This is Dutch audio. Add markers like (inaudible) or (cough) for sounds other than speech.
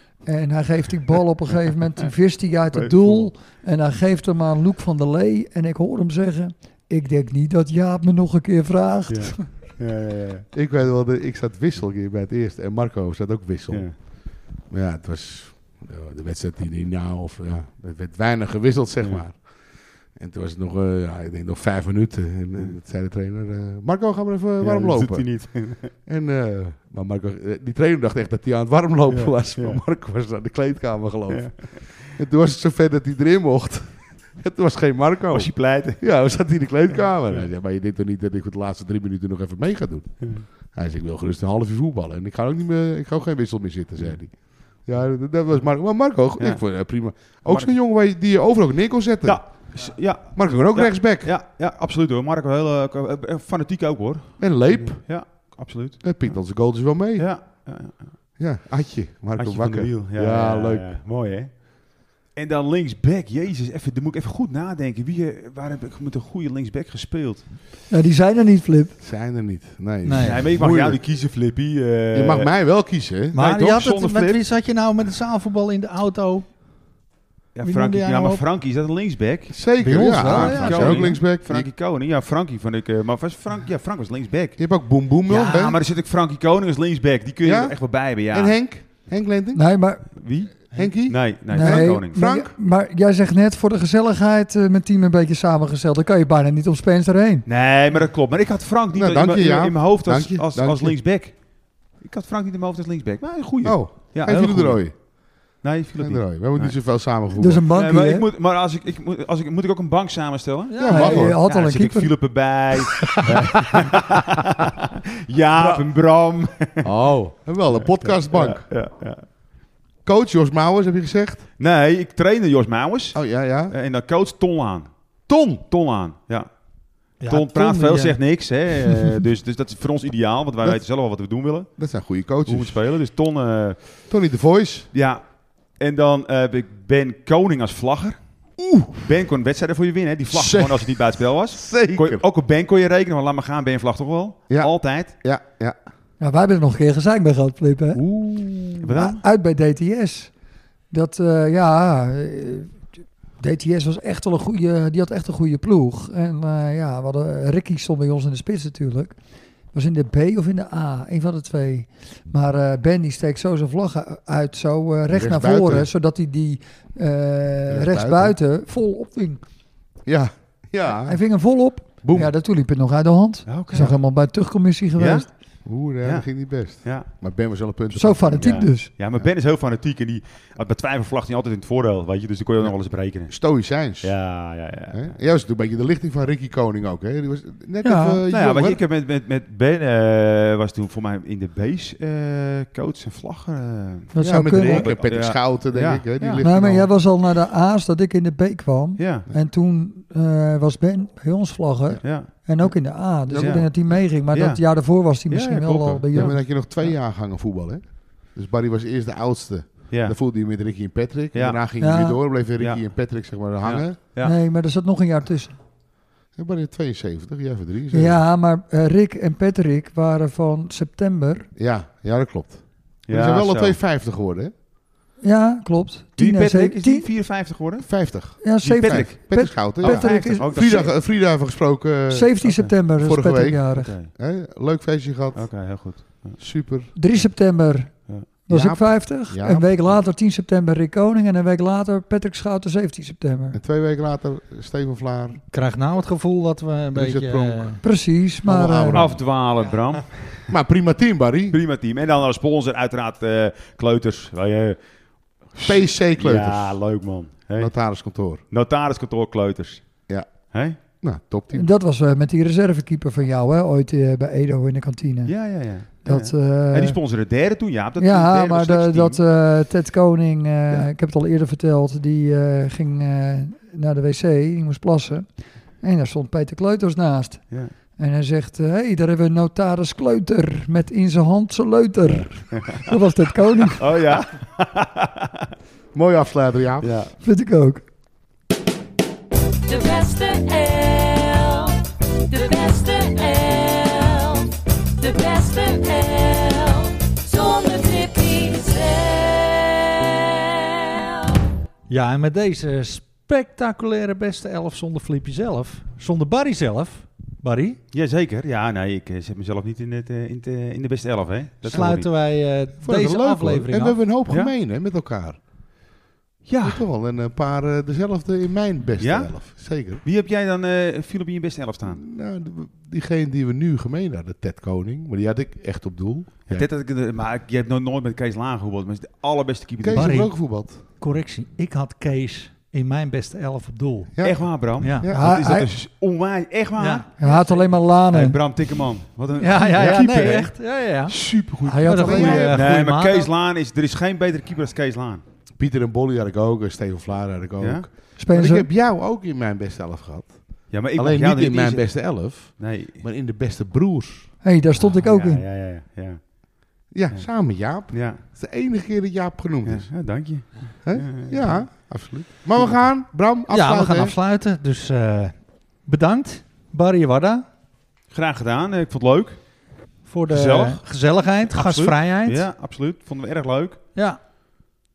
En hij geeft die bal op een gegeven moment, die vist hij uit het doel. En hij geeft hem aan Luc van der Lee. En ik hoor hem zeggen, ik denk niet dat Jaap me nog een keer vraagt. Ja. Ja, ja, ja. Ik weet wel, dat ik zat wissel hier bij het eerste. En Marco zat ook wissel. Ja. Maar ja, het was ja, de wedstrijd die niet nou of ja, er werd weinig gewisseld, zeg Ja. maar. En toen was het nog, eh, ja, ik denk nog vijf minuten. En, en dat zei de trainer, eh, Marco, ga maar even eh, warm Ja, dat doet hij lopen. niet. En, eh, maar Marco, eh, die trainer dacht echt dat hij aan het warm lopen Ja, was. ja. Maar Marco was naar de kleedkamer geloof Ja. En toen was het zover dat hij erin mocht. (laughs) Het was geen Marco. Was Oh, hij pleiten? Ja, we zaten in de kleedkamer. Ja. Hij zei, maar je denkt toch niet dat ik voor de laatste drie minuten nog even mee ga doen? Ja. Hij zei, ik wil gerust een half uur voetballen. En ik ga ook, niet meer, ik ga ook geen wissel meer zitten, zei hij. Ja, dat, dat was Marco. Maar Marco, Ja. ik vond het prima. Ook Marco- zo'n jongen waar je- die je overal neer kon zetten. Ja. S- Ja, Marco kan ook Ja. rechtsback. ja, ja, absoluut hoor. Marco, heel eh, k- eh, fanatiek ook hoor. En Leep. Ja, absoluut. En pikt dan zijn goal dus wel mee. Ja, Ja, ja, ja. Adje. Marco Adje van de Bakker. Wiel. Ja, Ja, leuk. ja. Mooi hè? En dan linksback. Jezus, even, daar moet ik even goed nadenken. Wie, eh, waar heb ik met een goede linksback gespeeld? Nou, die zijn er niet, Flip. Zijn er niet. Nee. Nee. Ja, maar ik mag jou Moeilijk. niet kiezen, Flippy. Eh, Je mag mij wel kiezen, hè? Maar Nee, die toch? had het, Zonder met flip. wie zat je nou met de zaalvoetbal in de auto? Ja, Wie noemde Frankie, jij ja nou maar op? Frankie, is dat een linksback? Zeker, Bij ons ja. wel, ja. Hij is Koning. ook linksback. Frankie Koning. Ja, Frankie van ik. eh, Maar was Frank, ja, Frank was linksback. Je hebt ook Boem Boem nog, hè? Ja, maar er zit ook Frankie Koning als linksback. Die kun je Ja? er echt wel bij hebben, ja. En Henk? Henk Lenting? Nee, maar, Wie? Henkie? Nee, nee, nee, Frank Koning. maar- Frank? Maar, jij zegt net, voor de gezelligheid, eh, mijn team een beetje samengesteld. Dan kan je bijna niet om Spencer heen. Nee, maar dat klopt. Maar ik had Frank niet Nou, in dank mijn- je, in, mijn- Jaap. in mijn hoofd als, Dank je, als, dank als je. linksback. Ik had Frank niet in mijn hoofd als linksback. Maar een goeie. Oh, ja, geef heel jullie de goeie. rooie. Nee, viel Geef het de niet. rooie. We hebben niet zoveel samen Dus voetbal. een bankje, Nee, maar hè? ik moet, maar als ik, ik, moet, als ik, moet ik ook een bank samenstellen? Ja, Ja, mag hoor. je had ja, al dan een zit ik keeper. Philip erbij. ja, en Bram. Oh, en wel, een podcastbank. Ja, ja. Coach Jos Mouwers, heb je gezegd? Nee, ik trainde Jos Mouwers. Oh ja, ja. En dan coach Ton aan. Ton! Ton aan, ja. Ja, Ton praat die, veel, eh, zegt niks. Hè. Eh, dus, dus dat is voor ons ideaal, want wij Dat- weten zelf al wat we doen willen. Dat zijn goede Hoe we moeten coaches. spelen. Dus Ton, eh, Tony de Voice. ja. En dan eh, heb ik Ben Koning als vlagger. Oeh. Ben kon wedstrijden voor je winnen. Hè. Die vlag Zeg. gewoon als het niet bij het spel was. Kon je- Zeker. ook op Ben kon je rekenen, maar laat maar gaan, Ben vlag toch wel? Ja. Altijd. Ja, ja. Nou, wij hebben er nog een keer gezegd bij Groot Flip, hè? Wat dan? Uit bij DTS. Dat, eh, ja... eh, DTS was echt wel een goede... Die had echt een goede ploeg. En eh, ja, we hadden... Ricky stond bij ons in de spits natuurlijk. Was in de B of in de A? Een van de twee. Maar eh, Ben die steekt zo zijn vlag u- uit, zo eh, recht naar Rechtsbuiten. voren, zodat hij die eh rechtsbuiten vol opving. Ja, Hij ja. ving hem vol op. Boem. Ja, daartoe liep het nog uit de hand. Oké. Ik zag helemaal bij de terugcommissie geweest. Oeh, ja, Ja. dat ging niet best. Ja. Maar Ben was wel een punt. Zo fanatiek Ja. dus. Ja, maar Ben is heel fanatiek en die had bij twijfel vlag hij altijd in het voordeel, weet je. Dus die kon je ook nog wel eens berekenen. Stoïcijns. Ja. Ja, ja, ja. Nou Hè? Jij was toen een beetje de lichting van Ricky Koning ook, hè? Die was net Ja. even Nou ja, jonger. want ik heb met, met, met Ben, eh, was toen voor mij in de base eh, coach en vlagger. eh. Dat ja, zou met kunnen. Rick en Patrick Ja. Schouten, denk Ja. ik. Hè? Die Ja. lichting Nee, maar al. jij was al naar de A's dat ik in de B kwam. Ja, En toen eh, was Ben bij ons vlagger. ja. En ook in de A. Dus Ja. ik denk dat hij meeging. Maar Ja. dat jaar daarvoor was hij Ja, misschien ja, wel klopt, al hè. bij Ja, maar jullie. dan had je nog twee jaar gangen voetbal, hè? Dus Barry was eerst de oudste. ja. Dan voelde hij met Ricky en Patrick. En Ja. daarna ging Ja. hij weer door. Bleven Ricky Ja. en Patrick zeg maar hangen. Ja. Nee, maar er zat nog een jaar tussen. En Barry had 72, jij van 3. Ja, maar eh, Rick en Patrick waren van september. ja. Ja, dat klopt. Ja, die zijn wel al zo. 250 geworden, hè? Ja, klopt. Die en Patrick, ze- is die tien- 54 geworden? 50. ja, 70. Patrick. Patrick Pat- Schouten, ja. Patrick is 50, ook. Frida, eh, Frida heeft gesproken. eh, 17 september is Vorige Patrick week. jarig. Oké, hè? Leuk feestje gehad. Oké, heel goed. Super. 3 september Ja. was Jaap. ik 50. Jaap. Een week later 10 september Rick Koning. En een week later Patrick Schouten 17 september. En twee weken later eh, Steven Vlaar. Ik krijg nou het gevoel dat we een Er is beetje... het eh, pronk. Precies, maar... Allemaal eh, ouder. Afdwalen, Bram. Maar prima team, Barry. Prima team. En dan als sponsor uiteraard eh, Kleuters. Wij, eh, PC Kleuters. Ja, leuk man. Hey. Notariskantoor. Notariskantoor Kleuters. Ja. Hey? Nou, topteam. Dat was eh, met die reservekeeper van jou, hè? Ooit eh, bij Edo in de kantine. Ja, ja, ja. Dat, ja. eh, en die sponsoren het derde toen, Jaap. Dat ja, derde maar de- selectieteam. dat eh, Ted Koning, eh, Ja. ik heb het al eerder verteld, die eh, ging eh, naar de wc, die moest plassen. En daar stond Peter Kleuters naast. Ja. En hij zegt, hé, hey, daar hebben we notaris Kleuter met in zijn hand zijn (laughs) leuter. Dat was Ted Koning, Oh ja. (laughs) Mooi afsluiter, ja. ja. vind ik ook. De beste elf. De beste elf. De beste elf. Zonder trippie zelf. Ja, en met deze spectaculaire beste elf zonder Flipje zelf, zonder Barry zelf, Barry, Jazeker. Ja, nee, ik eh, zet mezelf niet in, het, eh, in, het, eh, in de beste elf, hè. Dat sluiten wij eh, Vond ik deze wel leuk, hoor. En aflevering we af. hebben een hoop Ja? gemeen hè, met elkaar. Ja. toch wel. En een paar eh, dezelfde in mijn beste Ja? elf. Zeker. Wie heb jij dan, eh Philip, in je beste elf staan? Nou, de- diegene die we nu gemeen hadden, Ted Koning. Maar die had ik echt op doel. Ja. Dit had ik, de- maar ik- je hebt nog nooit met Kees Laan gevoetbald. Maar hij is de allerbeste keeper. die Kees er Barry. heeft ook voetbald. Correctie, ik had Kees in mijn beste elf op doel. Ja. Echt waar, Bram. Ja. Ja. Wat is dat Hij- een s- onwijs. Echt waar. Ja. Hij had alleen maar lanen. Hey, Bram Tikkerman. Wat een Ja, ja, ja, keeper, nee, hè. echt. Ja, ja, ja. Supergoed. Hij had Maar een dat goeie- goeie- Nee, goeie maar maat Kees ook. Laan is... Er is geen betere keeper als Kees Laan. Pieter en Bolly had ik ook. En Steven Vlaar had ik ook. Ja? Maar Spelen Ik ze- heb jou ook in mijn beste elf gehad. Ja, maar ik Alleen mag jou niet in er mijn in beste elf, Nee. maar in de beste broers. hey, daar stond ik ook Ah, ja, in. Ja, ja, ja. ja. Ja, Ja. samen met Jaap. ja. Het is de enige keer dat Jaap genoemd ja. is. ja dank je. Hè? Ja, ja. Ja, absoluut. Maar we gaan, Bram, afsluiten. Ja, we gaan hè? afsluiten. Dus eh, bedankt, Barry Warda, Graag gedaan. eh, Ik vond het leuk. voor de Gezellig. gezelligheid, Absoluut. gastvrijheid. Ja, absoluut. Vonden we erg leuk. Ja.